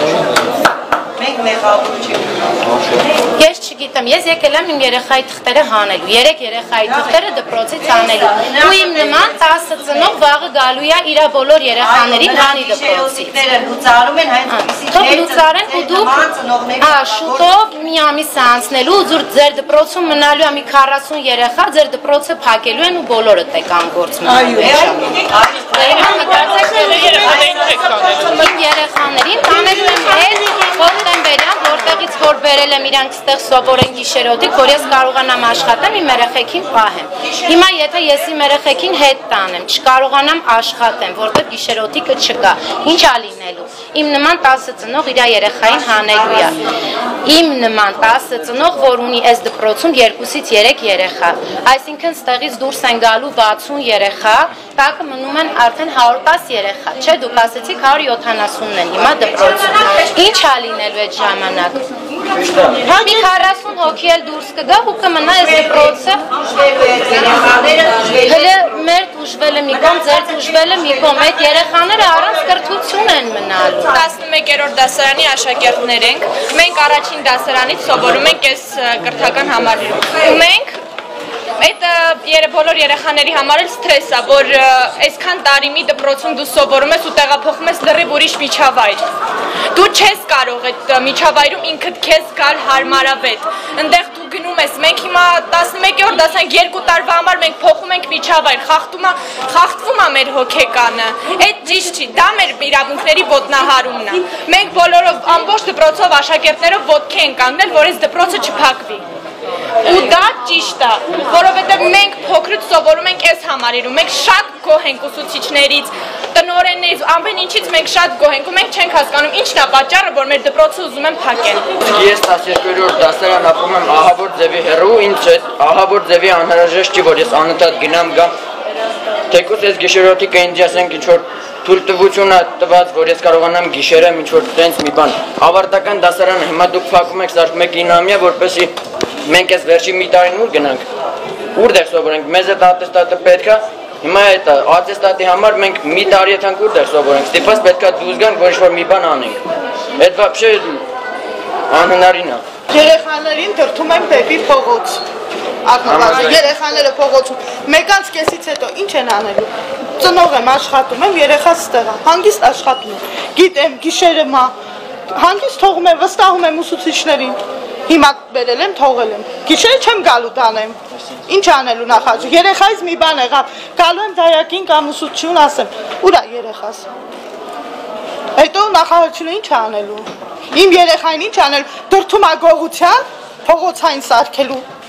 Մենք մեղավոր չենք։ Ես չգիտեմ, ես եկել եմ իմ երեխայի թղթերը հանելու, երեք երեխայի թղթերը դպրոցից հանելու։ Ու իմ նման 10 ծնող վաղը գալու է իր բոլոր երեխաներին հանի դպրոցից։ լուծարում են հենց Թող լուծարեն ու դուք ա շուտով մի ամիս է անցնելու ու ձեր ձեր դպրոցում մնալու է մի 40 երեխա, ձեր դպրոցը փակելու են ու բոլորդ եք անգործ մնալու։ Իմ երեխաներին տանելու եմ հետ հոկտեմբերյան, որտեղից որ բերել եմ իրանք ստեղ սովորեն գիշերօթիկ, որ ես կարողանամ աշխատեմ իմ երեխեքին պահեմ։ Հիմա եթե ես իմ երեխեքին հետ տանեմ, չկարողանամ աշխատեմ, որտեղ գիշերօթիկը չկա, ի՞նչ ա լինելու։ Իմ նման 10 ծնող իր երեխային հանելու է։ Իմ նման 10 ծնող, որ ունի այս դպրոցում 2-ից 3 երեխա, այսինքն ստեղից դուրս են գալու 60 երեխա, տակը մնում են արդեն 110 երեխա, չէ, դուք ասեցիք 170-ն են հիմա դպրոցում։ Ինչ ա լինելու այդ ժամանակ։ մի 40 հոգի էլ դուրս կգա ու կմնա այս դպրոցը։ Հələ մեր բուժվելը մի կողմ, ձեր բուժվելը մի կողմ, այդ երեխաները առանց կրթություն են մնալու։ 11-րդ դասարանի աշակերտներ ենք։ Մենք առաջին դասարանից սովորում ենք այս կրթական համալիրում։ Ու մենք բոլոր երեխաների համար էլ սթրես է, որ այսքան տարի մի դպրոցում դու սովորում ես ու տեղափոխում ես լրիվ ուրիշ միջավայր։ Դու չես կարող այդ միջավայրում ինքդ քեզ գալ հարմարավետ։ Այնտեղ դու գնում ես, մենք հիմա 11-րդ դասան 2 տարվա համար մենք փոխում ենք միջավայր, խախտում է, խախտվում է մեր հոգեկանը։ Այդ ճիշտ չի, դա մեր իրավունքների ոտնահարումն է։ Մենք բոլորով ամբողջ դպրոցով աշակերտներով ոտքի ենք կանգնել, որ այս դպրոցը չփակվի։ ճիշտ է, որովհետև մենք փոքրուց սովորում ենք այս համարիրում, մենք շատ գոհ ենք ուսուցիչներից, տնորեններից, ամեն ինչից մենք շատ գոհ ենք ու մենք չենք հասկանում ինչն է պատճառը, որ մեր դպրոցը ուզում են փակել։ Ես 12-րդ դասարան ապրում եմ ահավոր ձևի հեռու, ինձ այդ ահավոր ձևի անհրաժեշտ չի, որ ես անընդհատ գնամ գամ։ Թեկուզ ես գիշերօթիկը ինձ ասենք ինչ որ թույլտվություն է տված, որ ես կարողանամ գիշերեմ ինչ որ տենց մի բան։ Ավարտական դասարանը հիմա դուք փակում եք սարքում եք 9-ամյա, որպեսի մենք էս վերջին մի տարին ուր գնանք, ուր դեր սովորենք, մեզ այդ ատեստատը պետքա, Հիմա այդ ատեստատի համար մենք մի տարի եթե անկ ուտեր սովորենք, ստիպված պետքա դուրս գանք, որ ինչ-որ մի բան անենք։ Այդ բաբշե անհնարին է։ Երեխաներին դրթում եմ դեպի փողոց։ Ակնկալը երեխաները փողոցում մեկանց կեսից հետո ինչ են անելու։ Ծնող եմ, աշխատում եմ, երեխաս ստեղ, հանգիստ աշխատում եմ։ Գիտեմ, գիշերը մա հանգիստ թողում եմ, վստահում եմ ուսուցիչներին։ Հիմա բերել եմ, թողել եմ։ Գիշերը չեմ գալու տանեմ։ Ինչ անելու նախաճ։ Երեխայից մի բան եղավ։ Գալու եմ դայակին կամ ուսուցչուն ասեմ։ Ուրա երեխաս։ Հետո նախարարությունը ինչ անելու։ Իմ երեխային ինչ անել, դրթում ա գողության, փողոցային սարքելու։